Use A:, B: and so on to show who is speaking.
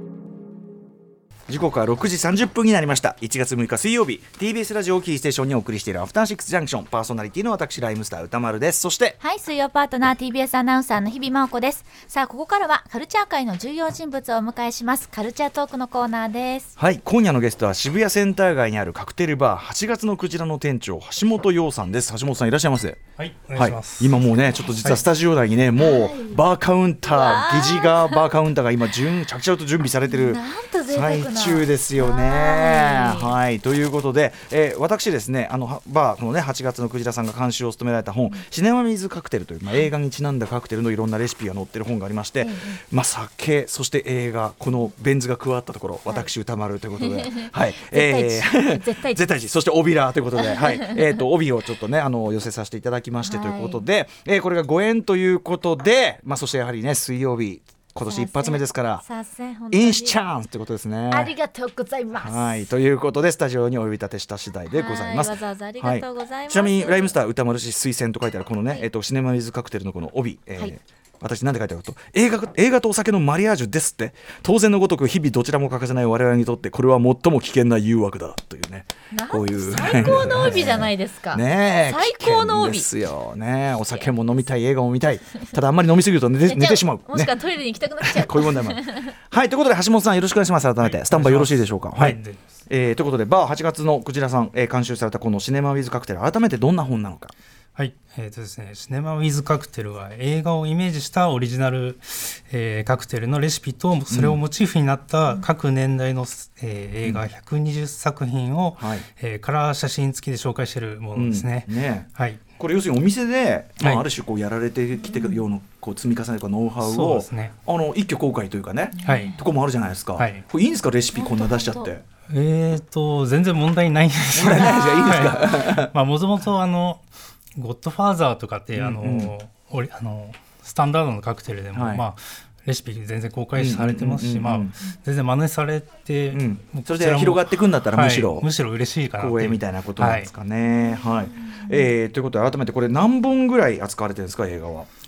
A: 時刻は6時30分になりました1月6日水曜日 TBS ラジオをキーステーションにお送りしているアフターシックスジャンクションパーソナリティの私ライムスター歌丸ですそして
B: はい、水曜パートナー TBS アナウンサーの日々真央子です。さあ、ここからはカルチャー界の重要人物をお迎えします。カルチャートークのコーナーです。
A: はい今夜のゲストは渋谷センター街にあるカクテルバー8月のクジラの店長橋本洋さんです橋本さんいらっしゃいませ
C: はい、お願いします。
A: 今もうねちょっと実はスタジオ内にね、もうバーカウンター疑似がバーカウンターが今準着々と準備されてる
B: なんと贅沢
A: 最
B: な
A: 中ですよね。
B: は
A: はい
B: い
A: ということで、えー私ですねあのはバーこのね8月のクジラさんが監修を務められた本「シネマミズカクテル」という、まあ、映画にちなんだカクテルのいろんなレシピが載ってる本がありまして、まあ、酒そして映画このベン図が加わったところ私歌丸ということ で、はいえー
B: 絶対値
A: 絶対値そして帯らということで、 はいえー、と帯をちょっとねあの寄せさせていただきましてということで、えーこれがご縁ということで、まあ、そしてやはりね水曜日今年一発目ですから。
B: さすが本当に
A: インシチャンスってことですね。
B: ありがとうございます。
A: はい、ということでスタジオにお呼び立てした次第でございます。
B: はいわざわざありがとうございます
A: はちなみにライムスター歌丸氏推薦と書いてあるこのね、えっとシネマウィズカクテルのこの帯。えー
B: はい
A: 私なんて書いてあるかと映画映画とお酒のマリアージュですって当然のごとく日々どちらも欠かせない我々にとってこれは最も危険な誘惑だというね
B: なん
A: こういう
B: 最高の帯じゃないです か。
A: ねえ
B: 最高の帯
A: 危険ですよねお酒も飲みたい映画も見たいただあんまり飲みすぎると寝て寝てしまう、ね、
B: もしくはトイレに行きたくな っちゃう。
A: こういう問題もある。はい、ということで、橋本さん、よろしくお願いします。改めて、
C: はい
A: スタンバイよろしいでしょうか。
C: お願
A: はい
C: し
A: い
C: ますはい。
A: えーということで、バー8月のクジラさん、えー監修されたこのシネマウィズカクテル、改めてどんな本なのか。
C: はい、えっ、とですね、シネマウィズカクテルは映画をイメージしたオリジナル、えーカクテルのレシピとそれをモチーフになった各年代の、えー映画120作品を、
A: はい
C: えーカラー写真付きで紹介しているものですね。
A: うんねえ
C: はい。
A: これ要するにお店で、ま
C: は
A: あ、
C: い
A: ある種こうやられてきてるようなこう積み重ねとかノウハウ
C: そう
A: を、
C: ですね
A: あの一挙公開というかね、
C: はい
A: とこもあるじゃないですか、
C: はい
A: これいいんですかレシピこんな出しちゃって
C: えー、と全然問題ないんです問題ないじゃいいですか。まあもともとあのゴッドファーザーとかって、あ
A: うんうん
C: のおりあのスタンダードのカクテルでも、
A: はい
C: まあレシピ全然公開されてますし、
A: うんうんうんうん
C: まあ全然真似されて、
A: うん
C: もう
A: それ
C: こちら
A: で
C: も
A: 広がっていくんだったら
C: はい
A: むしろ
C: むしろ嬉しいかなってう
A: 光栄みたいなことなんですかね。はいえーということで改めてこれ何本ぐらい扱われてるんですか映画は。
C: はい